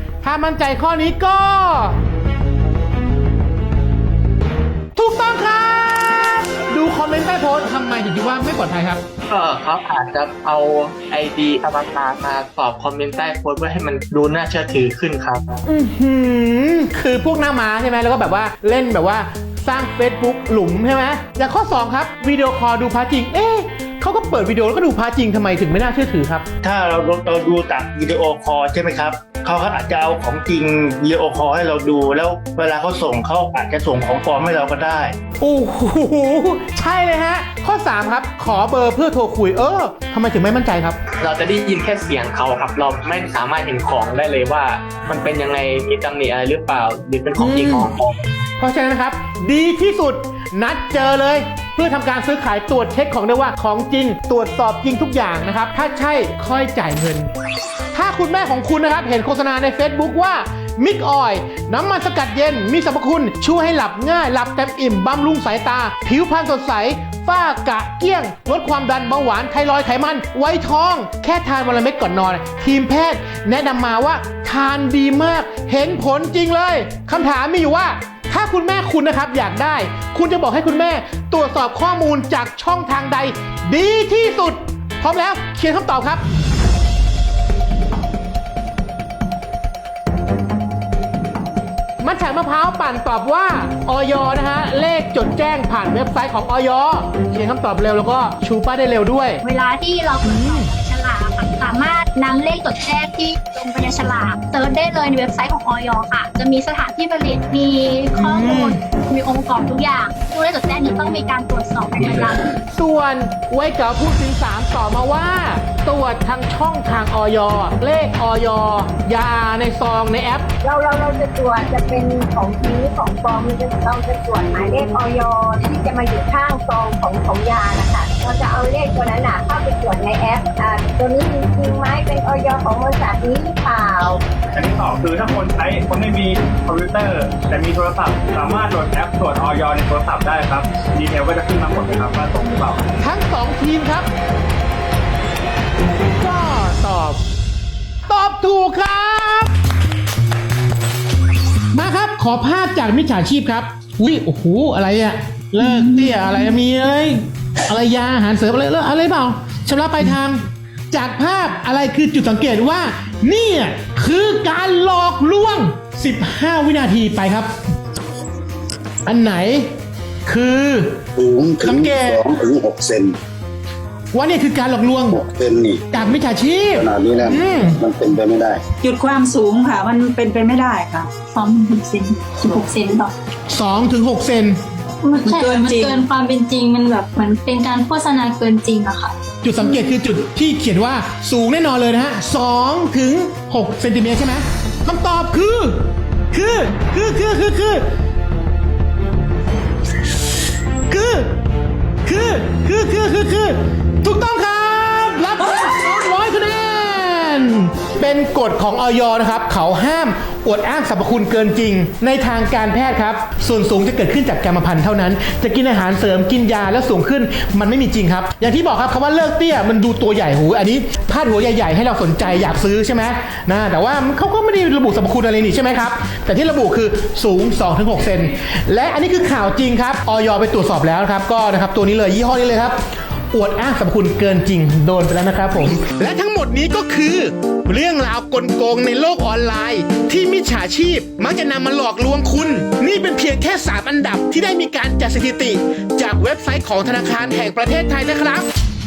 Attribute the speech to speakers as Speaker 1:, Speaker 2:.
Speaker 1: ถ้ามั่นใจข้อนี้ก็ ถูกต้องครับ ดูคอมเมนต์ใต้โพสต์ทำไมถึงคิดว่าไม่ปลอดภัยครับ
Speaker 2: ก็เขาอาจจะเอาไอดีอวตารมาตอบคอมเมนต์ใต้โพสต์เพื่อให้มันดูน่าเชื่อถือขึ้นครับ
Speaker 1: อือหือคือพวกหน้าม้าใช่ไหมแล้วก็แบบว่าเล่นแบบว่าสร้าง Facebook หลุมใช่ไหมอย่างข้อ 2 ครับวิดีโอคอลดูพระจริง เอ๊ะเขาก็เปิดวิดีโอแล้วก็ดูพระจริงทำไมถึงไม่น่าเชื่อถือครับ
Speaker 3: ถ้าเราเราดูจากวิดีโอคอลใช่ไหมครับ เขาอาจจะเอาของจริงวิดีโอคอลให้เราดู แล้วเวลาเขาส่งเขาอาจจะส่งของปลอมให้เราก็ได้
Speaker 1: โอ้โหใช่เลยฮะ ข้อ 3 ครับ ขอเบอร์เพื่อโทรคุยเออทำไมถึงไม่มั่นใจครับ
Speaker 2: เราจะได้ยินแค่เสียงเขาครับ เราไม่สามารถเห็นของได้เลยว่า มันเป็นยังไงมีตำหนิอะไรหรือเปล่าหรือเป็นของจริงของปลอม
Speaker 1: เพราะฉะนั้นนะครับ ดีที่สุดนัดเจอเลยเพื่อทำการซื้อขายตรวจเช็คของได้ว่าของจริง ตรวจสอบจริงทุกอย่างนะครับ ถ้าใช่ค่อยจ่ายเงิน ถ้าคุณแม่ของคุณนะครับ เห็นโฆษณาใน Facebook ว่ามิกออยน้ำมันสกัดเย็นมีสรรพคุณ ช่วยให้หลับง่าย หลับเต็มอิ่มบำรุงสายตา ผิวพรรณสดใส ฝ้ากระเกี้ยง ลดความดันเบาหวานไทรอยไขมัน ไวท้อง แค่ทานวันละเม็ดก่อนนอน ทีมแพทย์แนะนำมาว่าทานดีมาก เห็นผลจริงเลยคำถามมีอยู่ว่า ถ้าคุณแม่คุณนะครับอยากได้ คุณจะบอกให้คุณแม่ตรวจสอบข้อมูลจากช่องทางใด ดีที่สุด พร้อมแล้วเขียนคำตอบครับมัทฉะมะพร้าวปั่นตอบว่าออยนะฮะ เลขจดแจ้งผ่านเว็บไซต์ของออยเขียนคำตอบเร็วแล้วก็ชูป้ายได้เร็วด้วย
Speaker 4: เวลาที่เราตรวจสอบ นำเลขจดแจ้งที่ลงไปในฉลากเซิร์ชได้เลยในเว็บไซต์ของออยค่ะ จะมีสถานที่ผลิตมีข้อมูลมีองค์ประกอบทุกอย่างทุกเลขจดแจ้งนี้ต้องมีการตรวจสอบเป็นประจำ
Speaker 1: ส่วนไว้เก๋าพูดถึงสามต่อมาว่า ตรวจทางช่องทางออยเลขออยยาในซองในแอป
Speaker 5: เราเราเราจะตรวจจะเป็นของจริงหรือของปลอมมันจะเราจะตรวจหมายเลขออยที่จะมาอยู่ข้างซองของของยานะคะเราจะเอาเลขตัวนั้นน่ะเข้าไปตรวจในแอปอ่าตัวนี้มีจริงไหมเป็นออยของบริษัทนี้หรือเปล่า
Speaker 6: อันที่สองคือถ้าคนใช้คนไม่มีคอมพิวเตอร์ แต่มีโทรศัพท์ สามารถโหลดแอปตรวจออยในโทรศัพท์ได้ครับดีเทลก็จะขึ้นมาหมดเลยครับว่าตรงหรือเปล่า
Speaker 1: ทั้งสองทีมครับ ก็ตอบ ตอบถูกครับ มาครับขอภาพจากมิจฉาชีพครับ อุ้ยโอ้โหอะไรอะเลิกเตี้ยอะไรมีอะไรอะไรยาอาหารเสริมอะไรเลิกอะไรเปล่าชำระปลายทาง จากภาพอะไรคือจุดสังเกตว่า นี่คือการหลอกลวง 15 วินาทีไปครับ อันไหน คือ
Speaker 7: สูงถึ
Speaker 1: สั
Speaker 7: ง
Speaker 1: งเกต
Speaker 7: สองถึงหกเซน
Speaker 1: ว่านี่คือการหลอกลวง
Speaker 7: หกเซนนี่
Speaker 1: จากมิจฉาชีพ
Speaker 7: ขนาดนี้แล้ว
Speaker 1: อืม
Speaker 7: มันเป็นไปไม่ได้
Speaker 8: จุดความสูงค่ะ มันเป็นไปไม่ได้ค่ะ
Speaker 9: สองถึงเซนสิบหกเซนหรอก
Speaker 1: 2ถึง6เซน
Speaker 9: มันใช่
Speaker 8: เกิน
Speaker 9: มัน
Speaker 8: จริง
Speaker 9: เกินความเป็นจริงมันแบบเหมือนเป็นการโฆษณาเกินจริงอะค่ะ
Speaker 1: จุดสังเกตคือจุดที่เขียนว่าสูงแน่นอนเลยนะฮะ2ถึง6เซนติเมตรใช่ไหมคำตอบคือ คือ คือ คือ คือ คือ คือ คือ คือ คือ คือ คือ ถูกต้องครับ รับร้อยคะแนน เป็นกฎของออยนะครับเขาห้ามอวดอ้างสรรพคุณเกินจริง ในทางการแพทย์ครับ ส่วนสูงจะเกิดขึ้นจากกรรมพันธุ์เท่านั้น จะกินอาหารเสริมกินยาแล้วสูงขึ้นมันไม่มีจริงครับ อย่างที่บอกครับคำว่าเลิกเตี้ยมันดูตัวใหญ่หู อันนี้พาดหัวใหญ่ๆ ให้เราสนใจอยากซื้อใช่ไหมนะแต่ว่าเขาก็ไม่ได้ระบุสรรพคุณอะไรนี่ใช่ไหมครับแต่ที่ระบุคือสูง 2-6 เซนและอันนี้คือข่าวจริงครับออยไปตรวจสอบแล้วครับก็นะครับตัวนี้เลยยี่ห้อนี้เลยครับ อวดอ้างสรรพคุณเกินจริงโดนไปแล้วนะครับผม และทั้งหมดนี้ก็คือ เรื่องราวกลโกงในโลกออนไลน์ ที่มิจฉาชีพมักจะนำมาหลอกลวงคุณ นี่เป็นเพียงแค่ 3 อันดับที่ได้มีการจัดสถิติ จากเว็บไซต์ของธนาคารแห่งประเทศไทยนะครับ